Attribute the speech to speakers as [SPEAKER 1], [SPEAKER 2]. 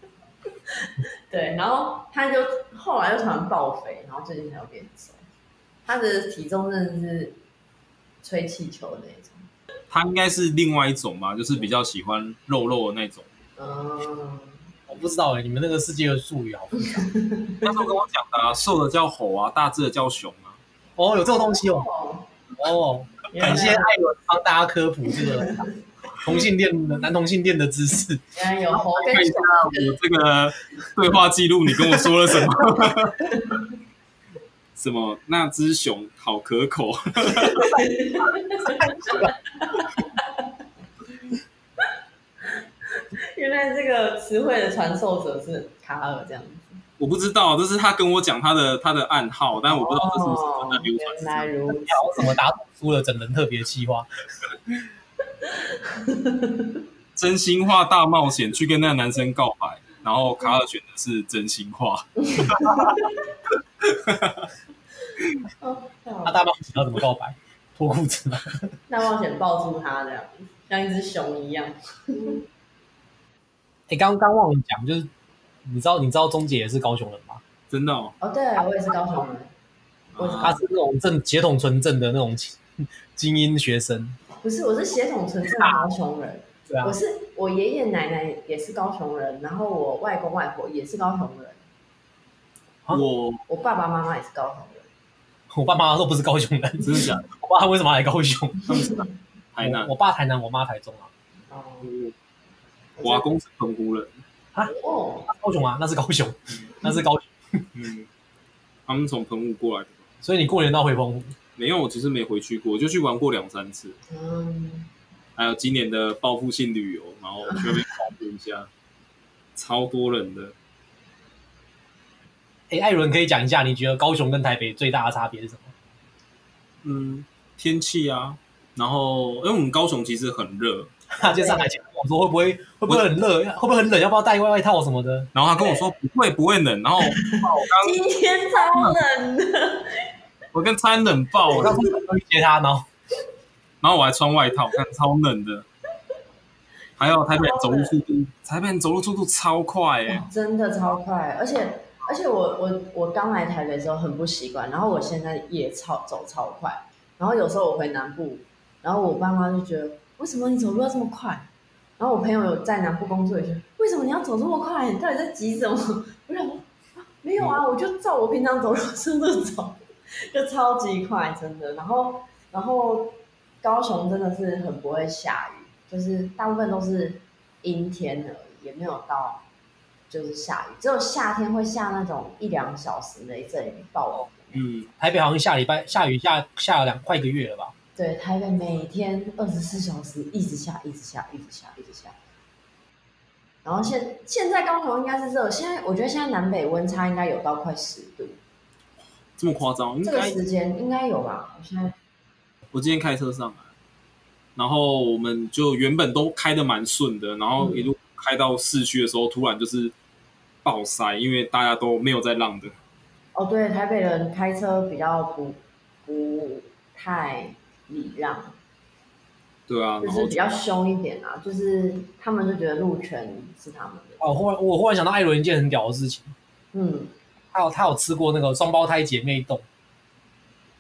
[SPEAKER 1] 对，然后他就后来又突然爆肥，然后最近才有变瘦，他的体重真的是吹气球的那种。
[SPEAKER 2] 他应该是另外一种吧，就是比较喜欢肉肉的那种。
[SPEAKER 1] 嗯，
[SPEAKER 3] 我不知道哎、你们那个世界的术语好复杂。
[SPEAKER 2] 他时候跟我讲的、啊，瘦的叫猴啊，大只的叫熊啊。
[SPEAKER 3] 哦，有这种东西哦。
[SPEAKER 1] 哦，
[SPEAKER 3] 哦，感谢艾伦帮大家科普这个同性恋的男同性恋的知识。
[SPEAKER 1] 原来有猴跟
[SPEAKER 2] 看一
[SPEAKER 1] 熊
[SPEAKER 2] 下，我这个对话记录，你跟我说了什么？ 什么？那只熊好可口。
[SPEAKER 1] 原来这个词汇的传授者是卡尔这样子。
[SPEAKER 2] 我不知道，这是他跟我讲他的他的暗号，但我不知道这是不是真的流传
[SPEAKER 1] 哦原来
[SPEAKER 2] 是
[SPEAKER 1] 如此。
[SPEAKER 3] 聊什么打赌输了整人特别计划？
[SPEAKER 2] 真心话大冒险去跟那个男生告白，然后卡尔选的是真心话，
[SPEAKER 1] 哦，
[SPEAKER 3] 他大冒险要怎么告白？脱裤子吗？
[SPEAKER 1] 大冒险抱住他这样，像一只熊一样。
[SPEAKER 3] 哎，刚刚忘了讲，就是你知道你知道钟姐也是高雄人吗？
[SPEAKER 2] 真的、哦。
[SPEAKER 1] 哦，对，啊我也是高雄人，我
[SPEAKER 3] 她是那种正血统纯正的那种 精精英学生，
[SPEAKER 1] 不是，我是血统纯正的高雄人。
[SPEAKER 3] 对啊
[SPEAKER 1] 我，是我爷爷奶奶也是高雄人，然后我外公外婆也是高雄人，
[SPEAKER 3] 啊
[SPEAKER 2] 我
[SPEAKER 1] 我爸爸妈妈也是高雄人。
[SPEAKER 3] 我爸妈都不是高雄人，
[SPEAKER 2] 真的假的？
[SPEAKER 3] 我爸为什么要来高雄？
[SPEAKER 2] 他们是哪台南
[SPEAKER 3] 我，我爸台南，我妈台中啊，
[SPEAKER 1] 哦，
[SPEAKER 2] 我阿公是澎湖人，
[SPEAKER 1] 哦，
[SPEAKER 3] 高雄啊，那是高雄，那是高雄。
[SPEAKER 2] 嗯，他们从澎湖过来的。
[SPEAKER 3] 所以你过年到回澎湖，
[SPEAKER 2] 没有，我其实没回去过，我就去玩过两三次，
[SPEAKER 1] 嗯，
[SPEAKER 2] 还有今年的报复性旅游，然后去那边狂奔一下，超多人的。
[SPEAKER 3] 哎，艾伦可以讲一下，你觉得高雄跟台北最大的差别是什么？
[SPEAKER 2] 嗯，天气啊，然后因哎为我们高雄其实很热，
[SPEAKER 3] 他就上来前跟我说会不会会不会很热，会不会很冷，要不要带外外套什么的？
[SPEAKER 2] 然后他跟我说不会不会冷，然后我
[SPEAKER 1] 今天超冷的，
[SPEAKER 2] 刚我跟餐冷爆
[SPEAKER 3] 我刚
[SPEAKER 2] 了，
[SPEAKER 3] 从去接哎他，然后
[SPEAKER 2] 然后我还穿外套，看超冷的。还有台北人走路速度，台北人走路速度超快哎、
[SPEAKER 1] 哇真的超快，而且而且我我我刚来台北的时候很不习惯，然后我现在也超走超快，然后有时候我回南部，然后我爸妈就觉得为什么你走路要这么快？然后我朋友有在南部工作也觉得为什么你要走这么快？你到底在急什么？ 我想说、啊、没有啊，我就照我平常走路的速度走， 就超级快，真的。然后然后高雄真的是很不会下雨，就是大部分都是阴天而已，也没有到就是下雨，只有夏天会下那种一两小时雷阵雨暴雨。
[SPEAKER 2] 嗯，
[SPEAKER 3] 台北好像下礼拜下雨下下了两快一个月了吧？
[SPEAKER 1] 对，台北每天二十四小时一直下，一直下，一直下，一直下。然后现现在高雄应该是热，现在我觉得现在南北温差应该有到快十度，
[SPEAKER 2] 这么夸张？应
[SPEAKER 1] 这个
[SPEAKER 2] 该
[SPEAKER 1] 时间应该有吧？我现在
[SPEAKER 2] 我今天开车上来，然后我们就原本都开的蛮顺的，然后一路开到市区的时候，突然就是爆塞，因为大家都没有在浪的。
[SPEAKER 1] 哦，对，台北人开车比较不不太礼让，
[SPEAKER 2] 对啊，
[SPEAKER 1] 就
[SPEAKER 2] 然
[SPEAKER 1] 是
[SPEAKER 2] 后
[SPEAKER 1] 比
[SPEAKER 2] 就
[SPEAKER 1] 较凶一点啊，就是他们就觉得路权是他们的，
[SPEAKER 3] 哦，忽然我忽然想到艾伦一件很屌的事情，
[SPEAKER 1] 嗯。
[SPEAKER 3] 他有他有吃过那个双胞胎姐妹冻，